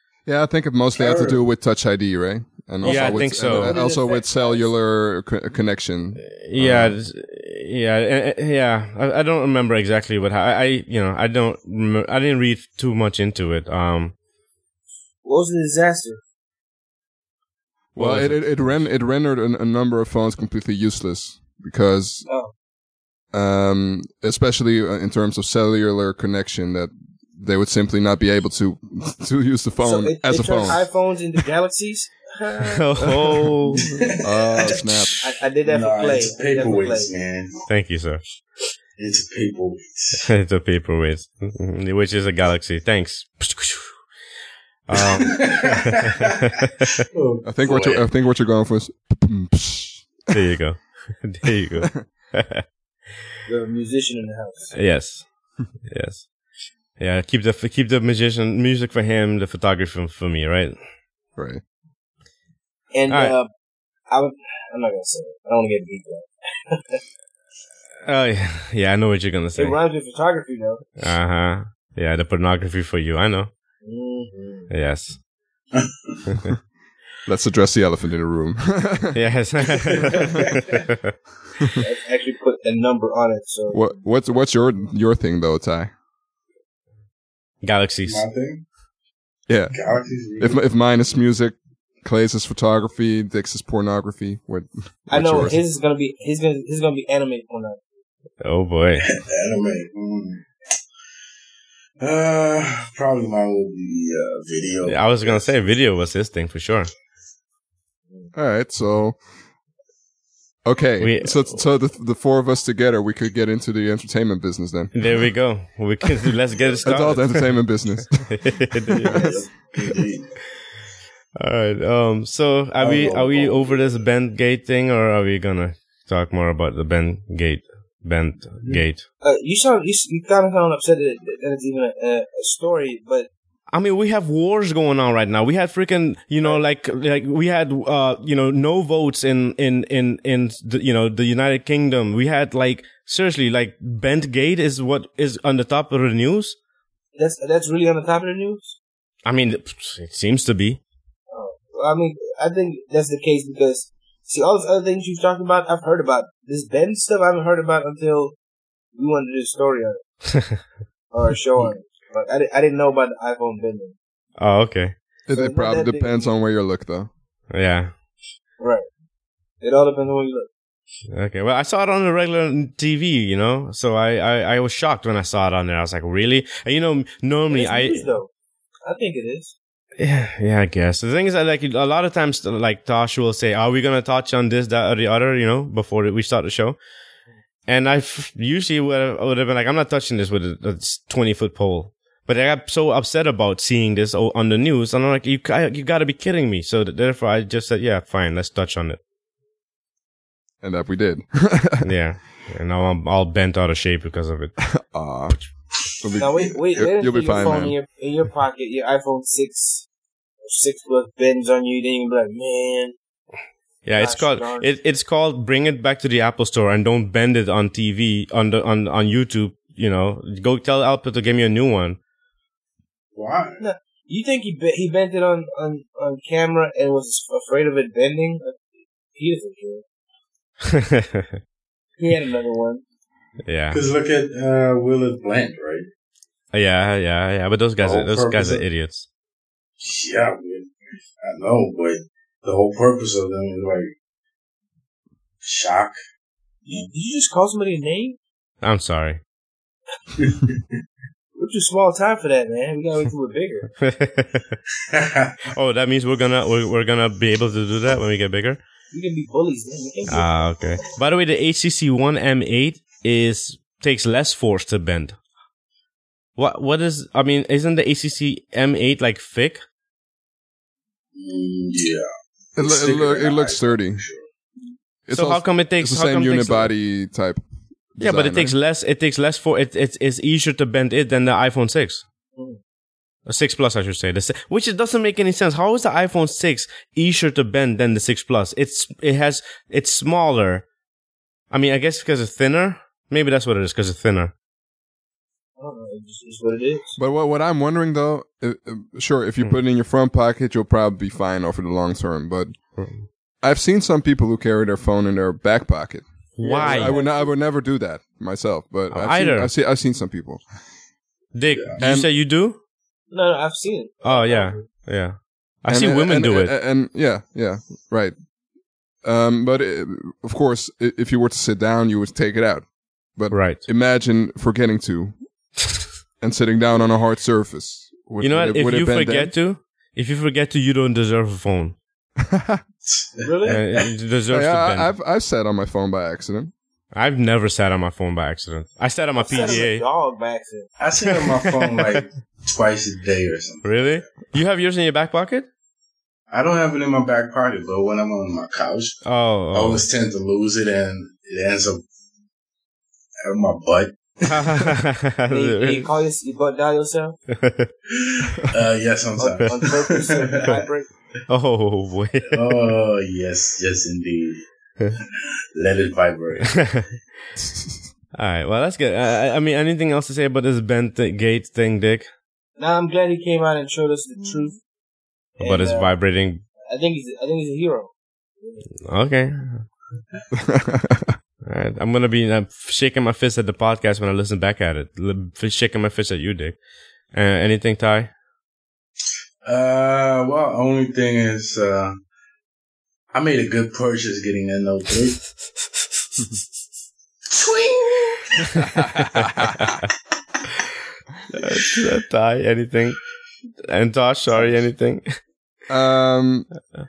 Yeah, I think it mostly had to Sure. do with Touch ID, right? And Yeah, I with, think so. And, uh, also with cellular co- connection. Yeah, it's- yeah, eh, eh, yeah. I, I don't remember exactly what. ha- I, I you know, I don't. remem- I didn't read too much into it. Um. What was the disaster? Well, what was it, it it ren- it rendered an, a number of phones completely useless because, Oh. um, especially uh, in terms of cellular connection, that they would simply not be able to to use the phone so it, as it a phone. turns iPhones into galaxies. I, oh, oh snap! I did that for Nah, play. it's I did that for paperweights, play. man. thank you, sir. It's paperweights. it's a paperweight, which is a galaxy. Thanks. Um, I think what you I think what you're going for is. there you go. there you go. The musician in the house. Yes. yes. Yeah, keep the keep the magician music for him, the photography for me, right? Right. And All right. uh, I would, I'm not gonna say it. I don't want to get beat though. Oh yeah, yeah, I know what you're gonna say. It rhymes with photography though. Uh huh. Yeah, the pornography for you. I know. Mm-hmm. Yes. Let's address the elephant in the room. Yes. I actually put a number on it, so what what's what's your your thing though, Ty? Galaxies. My thing. Yeah. Galaxy's If if mine is music, Clay's is photography, Dick's is pornography. What? I what's know yours? his is gonna be his gonna his gonna be anime porno. Oh boy. anime. Mm. Uh, probably mine will be uh, video. I was gonna say video was his thing for sure. All right, so okay, We- so so the the four of us together, we could get into the entertainment business then. There we go. We can let's get it Adult started. entertainment business. Indeed. All right. Um. So are we are we over this bent gate thing, or are we gonna talk more about the bent gate? Bent gate. Uh, you sound you, s- you kind of sound upset that, that it's even a, a, a story, but I mean, we have wars going on right now. We had freaking, you know, like, like we had, uh, you know, no votes in, in, in, in, the, you know, the United Kingdom. We had like, seriously, like bent gate is what is on the top of the news. that's that's really on the top of the news. I mean, it seems to be. I mean, I think that's the case because see all those other things you've talked about, I've heard about this Ben stuff. I haven't heard about until we wanted to do a story on it or a show on it. But I, di- I didn't know about the iPhone Ben. thing. Oh, okay. It, it probably depends on where you look, though. Yeah. Right. It all depends on where you look. Okay. Well, I saw it on the regular TV, you know, so I, I, I was shocked when I saw it on there. I was like, really? And you know, normally It's I, news, though. I think it is. Yeah, yeah, I guess. The thing is that like a lot of times like Tosh will say, "Are we gonna touch on this, that, or the other?" You know, before we start the show. And I f- usually would have, would have been like, "I'm not touching this with a twenty foot pole." But I got so upset about seeing this o- on the news, and I'm like, "You ca- you gotta be kidding me!" So th- therefore, I just said, "Yeah, fine, let's touch on it." And that we did. yeah, and now I'm all bent out of shape because of it. Ah, You'll be- Now wait, wait, you'll- wait until you'll be your fine, phone man. in your in your pocket, your iPhone six, six plus bends on you. Then you be like, man, Yeah, it's Gosh called darn. it, it's called bring it back to the Apple Store and don't bend it on TV on the on on YouTube. You know, go tell Apple to give me a new one. Why? you think he be- he bent it on, on on camera and was afraid of it bending? Uh, He doesn't care. He had another one. yeah, Because look at uh, Willard Blant, right? yeah, yeah, yeah. But those guys, are, Whole those guys purpose are of- idiots. Yeah, man. I know, but the whole purpose of them is like shock. You, you just call somebody a name? I'm sorry. We're too small time for that, man. We gotta wait till we're bigger. oh, that means we're gonna we're, we're gonna be able to do that when we get bigger. We can be bullies, man. We can't be Ah, okay. By the way, the HCC One M8 is takes less force to bend. What what is? I mean, isn't the HCC M8 like thick? Mm, yeah. It, lo- it, lo- it looks sturdy. It's so how also- come it takes it's the how same come it unibody takes- body type. Yeah, but it design, takes right? less. It takes less for it. It's it's easier to bend it than the iPhone six, Mm. a six plus, I should say. The, si- which it doesn't make any sense. How is the iPhone six easier to bend than the six plus? It's it has it's smaller. I mean, I guess because it's thinner. Maybe that's what it is because it's thinner. I don't know. It's just what it is. But what what I'm wondering though, uh, uh, sure, if you Hmm. put it in your front pocket, you'll probably be fine over the long term. But I've seen some people who carry their phone in their back pocket. Why, I would not, I would never do that myself. But I've Either. seen, I've seen I've seen some people. Dick? You And- say you do? No, no, I've seen it. Oh yeah, yeah. I And- see women and- do it. and, and- yeah, yeah, right. Um, but uh of course, i- if you were to sit down, you would take it out. But right. imagine forgetting to and sitting down on a hard surface. Would- you know would what? it- If would it you bend forget to, if you forget to, you don't deserve a phone. down? Really? Uh, it deserves yeah, to bend. I, I've I've sat on my phone by accident. I've never sat on my phone by accident. I sat on my I said I'm a PDA. dog by accident. I sit on my phone like twice a day or something. Really? You have yours in your back pocket? I don't have it in my back pocket, but when I'm on my couch, I Oh, oh. always tend to lose it, and it ends up at my butt. oh. You, you call this, you butt down yourself Uh, yeah, on, on sometimes. purpose. uh, so you vibrate. Oh boy. oh yes, yes indeed. Let it vibrate. All right. Well, that's good. I, I- I mean, anything else to say about this Ben th- Gates thing, Dick? Now I'm glad he came out and showed us the truth. About And, his uh, vibrating. I think he's I think he's a hero. Okay. All right. I'm gonna be uh, shaking my fist at the podcast when I listen back at it. L- f- shaking my fist at you, Dick. Uh, anything, Ty? Uh, well, only thing is, uh, I made a good purchase getting that note three. Uh, Ty, anything? And Tosh, sorry, anything? um,